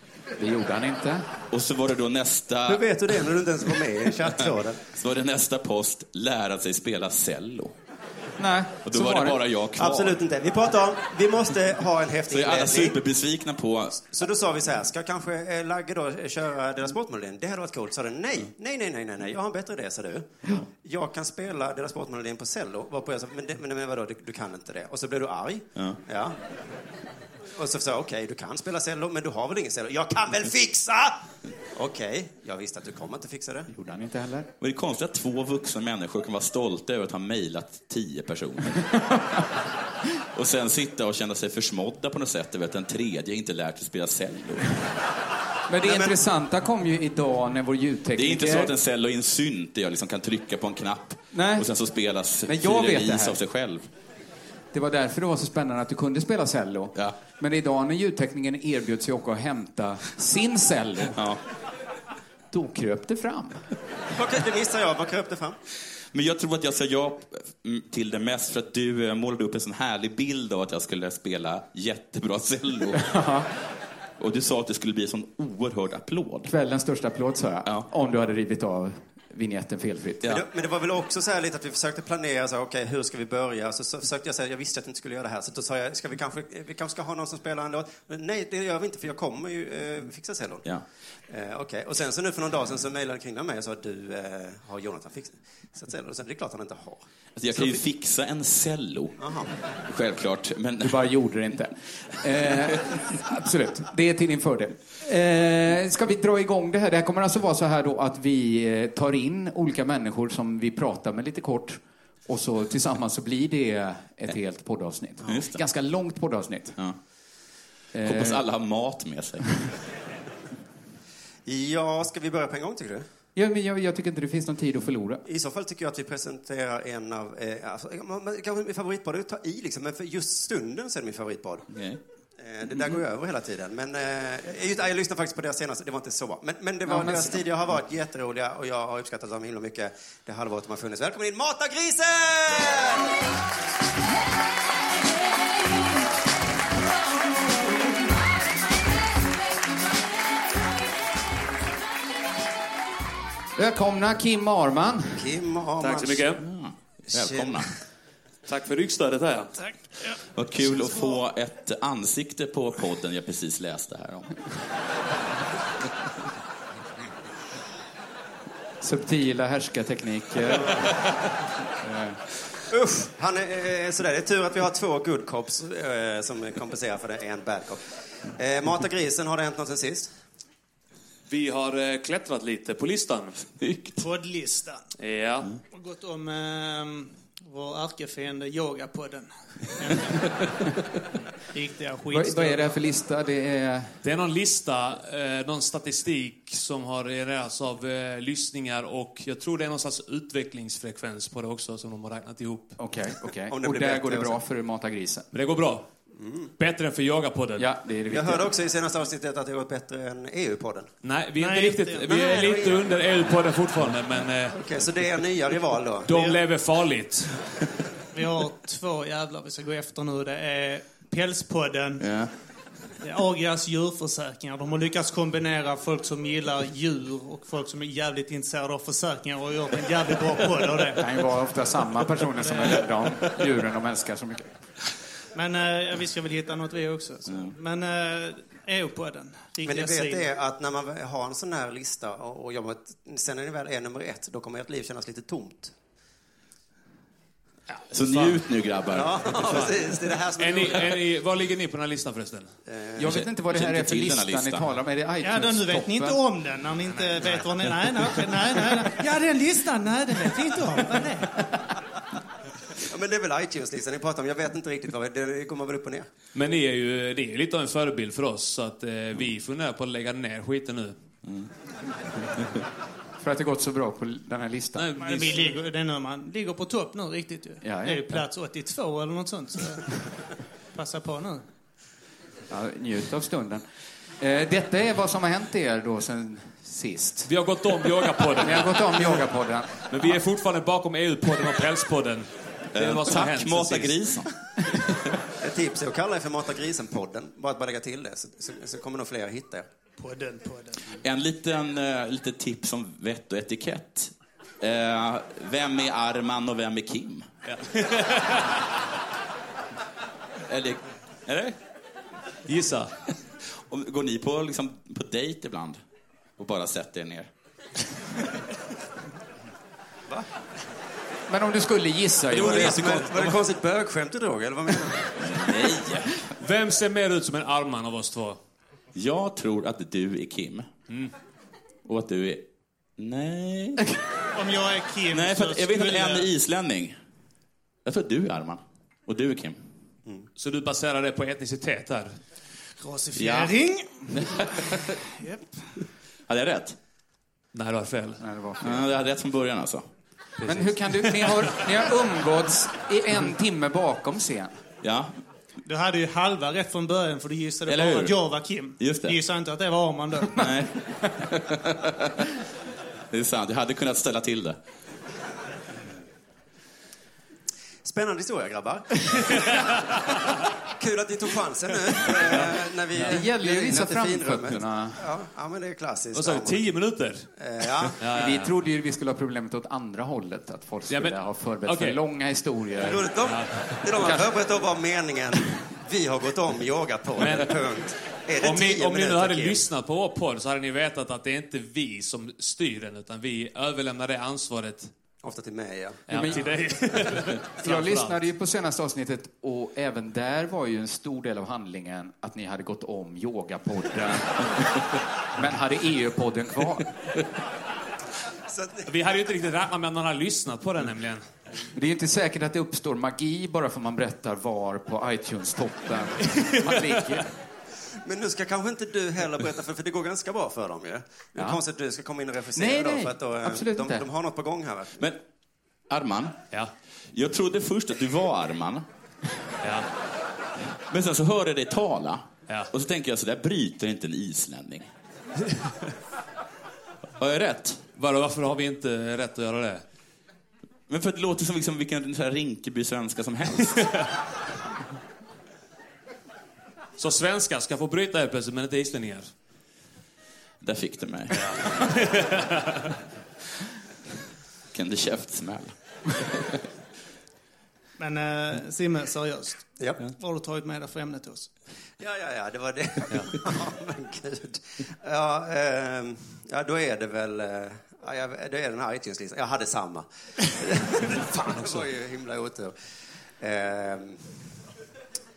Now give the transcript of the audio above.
Det gjorde han inte. Och så var det då nästa, Hur vet du det när du inte ens var med i chattråden? så var det nästa post, lära sig spela cello. Nej, Och då så var det bara jag kvar. Absolut inte. Vi pratar om, vi måste ha en Så häftig är alla inledning. superbesvikna på Så då sa vi så här, ska kanske eh, Lagge då eh, köra deras sportmelodin? Det hade varit coolt. Sa du nej, nej, nej, nej, nej, nej, jag har en bättre idé, sa du. Jag kan spela deras sportmelodin på cello. Varpå jag sa, men, det, men, men vadå, du, du kan inte det. Och så blev du arg. Ja. Och så sa jag, okej, du kan spela cello, men du har väl ingen cello? Jag kan väl fixa! Okej, jag visste att du kommer inte fixa det. gjorde han inte heller. Men det är konstigt att två vuxna människor kan vara stolta över att ha mejlat tio personer. och sen sitta och känna sig försmådda på något sätt över att den tredje inte lärt sig spela cello. Men det Nej, men- intressanta kom ju idag när vår ljudtekniker... Det är inte så att en cello är en synt där jag liksom kan trycka på en knapp Nej. och sen så spelas Men jag vet det vis här. av sig själv. Det var därför det var så spännande att du kunde spela cello. Ja. Men idag när ljudteknikern erbjöd sig åka och hämta sin cello, Ja. då kröp det fram. Det missade jag. Vad kröp det fram? Men jag tror att jag sa ja mm, till det mest för att du eh, målade upp en sån härlig bild av att jag skulle spela jättebra cello. Och du sa att det skulle bli en sån oerhörd applåd. Kvällens största applåd, sa jag. Ja. Om du hade rivit av vignetten felfritt. Ja. Men, det, men det var väl också så här lite att vi försökte planera, så här, okej, hur ska vi börja? Så, så försökte jag säga, jag visste att jag inte skulle göra det här, så då sa jag, ska vi kanske, vi kanske ska ha någon som spelar en låt? Men nej, det gör vi inte, för jag kommer ju eh, fixa cellon. Ja. Eh, okej, och sen så nu för någon dag sedan så mejlade Kringla mig och sa att du, eh, har Jonathan fixat cellon? Och sen, det är klart han inte har. Alltså jag kan ju fixa en cello, Aha. självklart. Men Du bara gjorde det inte. Eh, absolut, det är till din fördel. Eh, ska vi dra igång det här? Det här kommer alltså vara så här då att vi eh, tar in olika människor som vi pratar med lite kort och så tillsammans så blir det ett helt poddavsnitt. Ganska långt poddavsnitt. Ja. Eh, hoppas alla har mat med sig. Ja, ska vi börja på en gång tycker du? Ja, men jag, jag tycker inte det finns någon tid att förlora. I så fall tycker jag att vi presenterar en av, eh, alltså, kanske min favoritbad, ta i liksom, men för just stunden så är det min favoritbad. Okej. Eh, Det där går ju över hela tiden. Men eh, just, jag lyssnade faktiskt på deras senaste, det var inte så bra. Men, men det var Ja, men deras tidigare har varit jätteroliga och jag har uppskattat dem himla mycket det halvåret de har funnits. Välkommen in Mata grisen! Välkomna Kim Arman. Kim Arman. Tack så mycket. Välkomna. Tack för ryggstödet här. Vad kul att få ett ansikte på podden jag precis läste här om. Subtila härskartekniker. Usch, han är eh, sådär. Det är tur att vi har två good cops eh, som kompenserar för det, en bad cop. Eh, Mata grisen, har det hänt något sen sist? Vi har eh, klättrat lite på listan. Poddlistan. Ja. Och gått om eh, vår ärkefiende Yogapodden. Riktiga Vad, skit. vad är det här för lista? Det är... Det är någon lista, eh, någon statistik som har genererats av eh, lyssningar och jag tror det är någon slags utvecklingsfrekvens på det också som de har räknat ihop. Okej, okej. Om det Och blir där bättre går det bra för Mata grisen. Men det går bra. Bättre än för Yogapodden. Ja, det är det Jag hörde också i senaste avsnittet att det gått bättre än EU-podden. Nej, vi är Nej, inte inte- riktigt... Vi är Nej, lite nej. under EU-podden fortfarande, men eh, Okej, så det är er nya rival då? de lever farligt. Vi har två jävlar vi ska gå efter nu. Det är Pälspodden. Är Agias djurförsäkringar. De har lyckats kombinera folk som gillar djur och folk som är jävligt intresserade av försäkringar och gjort en jävligt bra podd av Det det. kan ju vara ofta samma personer som är rädda om djuren de älskar så mycket. Men eh, vi ska väl hitta något vi också. Så. Men eh, EU-podden. Men ni vet det att när man har en sån här lista och, och jobbar, sen när ni väl är nummer ett, då kommer ert liv kännas lite tomt. Så njut nu grabbar. Ja, precis. Det är det här som är, Är ni, roligt. är ni, var ligger ni på den här listan förresten? Jag vet inte vad det här är för lista här ni talar om. Är det Ja, då, nu vet ni inte iTunes-toppen? om den när ni inte vet vad ni... Nej, nej, nej, nej, nej. Ja, den listan, nej, den vet vi inte om. Vad är det? Ja, men det är väl iTunes-listan ni pratar om. Jag vet inte riktigt vad det, man väl upp och ner. Men ni är ju, det är ju lite av en förebild för oss, så att eh, vi funderar på att lägga ner skiten nu. För att det gått så bra på den här listan. Nej, Men vi ligger, det är nu man ligger på topp nu riktigt ju. Ja, ja. Det är ju plats 82 eller något sånt. Så passa på nu. Ja, njut av stunden. Eh, detta är vad som har hänt er då sen sist. Vi har gått om Yogapodden. Ni har gått om Yogapodden. Men vi är fortfarande bakom EU-podden och Pälspodden. Hänt Tack Mata grisen. Ett tips är att kalla det för Mata grisen-podden. Bara att bara lägga till det, så, så, så kommer nog fler hitta er. Podden, podden. En liten uh, lite tips om vett och etikett. Eh, vem är Arman och vem är Kim? Eller, eller? Gissa. Och Går ni på, liksom, på dejt ibland och bara sätter er ner? Men om du skulle gissa, Var Johan. det, som ett- var det konstigt bögskämt du drog, eller vad menar du? Nej! Vem ser mer ut som en armman av oss två? Jag tror att du är Kim. Och att du är... Nej. Om jag är Kim Nej, för att jag vet att en är islänning. Jag tror att du är Arman. Och du är Kim. Så du baserar det på etnicitet här? Rasifiering. Japp. Hade jag rätt? Nej, du har fel. Nej, det var fel. Ja, jag hade rätt från början alltså. Men hur kan du... Ni har, ni har umgåtts i en timme bakom scen. Ja, Du hade ju halva rätt från början för du gissade Eller bara hur? att jag var Kim. Just det. Du gissade inte att det var Arman då. nej. Det är sant, jag hade kunnat ställa till det. Spännande historia, grabbar. Kul att ni tog chansen nu. eh, när vi Det gäller ju in visa er framfötterna. Ja, ja, men det är klassiskt. Vad sa du? Tio minuter? Eh, Ja. Vi trodde ju vi skulle ha problemet åt andra hållet. Att folk skulle men- ha förberett okej. för långa historier. Roligt, de, det de har förberett då var meningen. Vi har gått om yoga på Men- punkt. Är det Om ni, om ni nu hade lyssnat på vår podd så hade ni vetat att det är inte vi som styr den, utan vi överlämnar det ansvaret Ofta till mig, ja. ja, men- till dig. Jag lyssnade ju på senaste avsnittet och även där var ju en stor del av handlingen att ni hade gått om yogapodden. men hade EU-podden kvar. Att, Vi hade ju inte riktigt räknat med att någon hade lyssnat på den nämligen. Det är inte säkert att det uppstår magi bara för man berättar var på iTunes-toppen man ligger. Men nu ska kanske inte du heller berätta, för, för det går ganska bra för dem ju. Det är Ja. konstigt att du ska komma in och regissera Nej, då, nej, för att då, eh, absolut de, inte. de har något på gång här. Men Arman, Ja. jag trodde först att du var Arman. Ja. Men sen så hörde jag dig tala. Ja. Och så tänker jag, så där bryter inte en islänning. Har jag rätt? Varför har vi inte rätt att göra det? Men för att det låter som liksom vilken Rinkeby-svenska som helst. Så svenskar ska få bryta helt plötsligt, men inte islänningar? Där fick du mig. Vilken det käftsmäll. Men eh, Simme, seriöst. Ja. Vad har du tagit med dig för ämne till oss? Ja, ja, ja, det var det. Ja, men gud. Ja, ehm, ja, då är det väl... eh, Ja, det är den här iTunes-listan. Jag hade samma. Fan, det var ju himla otur. Ehm,